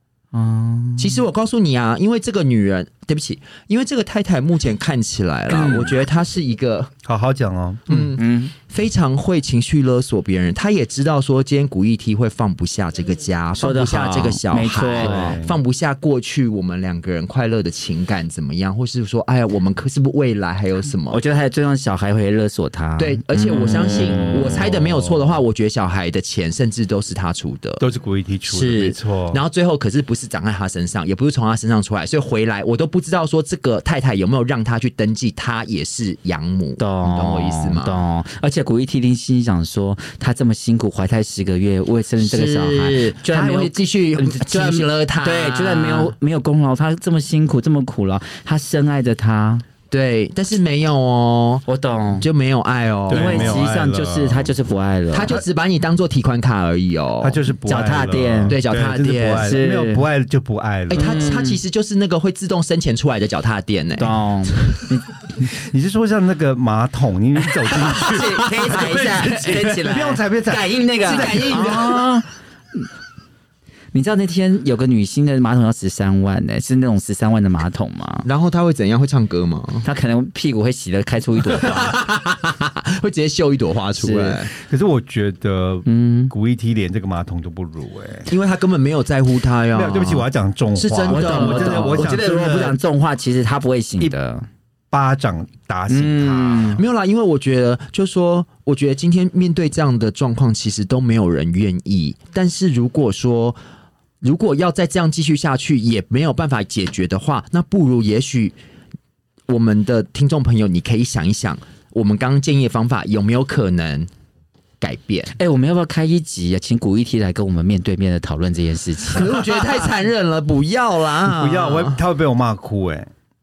嗯，其实我告诉你啊，因为这个女人，对不起，因为这个太太目前看起来啦，我觉得她是一个好好讲哦，嗯嗯，非常会情绪勒索别人，她也知道说今天古一梯会放不下这个家，嗯说放得不下好这个小没错孩，放不下过去我们两个人快乐的情感怎么样，或是说哎呀，我们可是不是未来还有什么我？觉得还有最让小孩会勒索他，对，而且我相信，嗯我猜的没有错的话，我觉得小孩的钱甚至都是他出的，都是古一提出的，是没错。然后最后可是不是长在他身上，也不是从他身上出来，所以回来我都不知道说这个太太有没有让他去登记，他也是养母，懂你懂我意思吗？懂。而且古一听听心里想说，他这么辛苦怀胎十个月，为生这个小孩是，居然没他有会继续嗯居然情绪勒他，对，居然没啊有没有功劳，他这么辛苦这么苦劳，他深爱着他，对，但是没有哦，我懂，就没有爱哦，对因为没有实际爱上了就是他就是不爱了，他就只把你当做提款卡而已哦，他就是不爱了脚踏垫对脚踏垫真的不爱了是没有不爱就不爱了哎、。他他其实就是那个会自动生钱出来的脚踏垫欸呢、 懂。你是说像那个马桶，你走进 去可以踩一下，捡起来，不用踩不用踩感应那个，是感应的啊。 你知道那天有个女星的马桶要十三万呢、是那种十三万的马桶吗？然后他会怎样？会唱歌吗？ 她可能屁股会洗得开出一朵花，会直接秀一朵花出来？可是我觉得，嗯，古一提连这个马桶都不如哎。因为他根本没有在乎他呀。没有，对不起，我要讲重话。哦是真的我懂我真的，懂 我想觉得如果不讲重话，其实她不会醒的。巴掌打醒他。嗯，没有啦，因为我觉得，就说，我觉得今天面对这样的状况，其实都没有人愿意。但是如果说，如果要再这样继续下去，也没有办法解决的话，那不如也许我们的听众朋友，你可以想一想，我们刚刚建议的方法有没有可能改变？哎、我们要不要开一集啊？请古一提来跟我们面对面的讨论这件事情可。是我觉得太残忍了， 不要啦，不要，我会他会被我骂哭哎。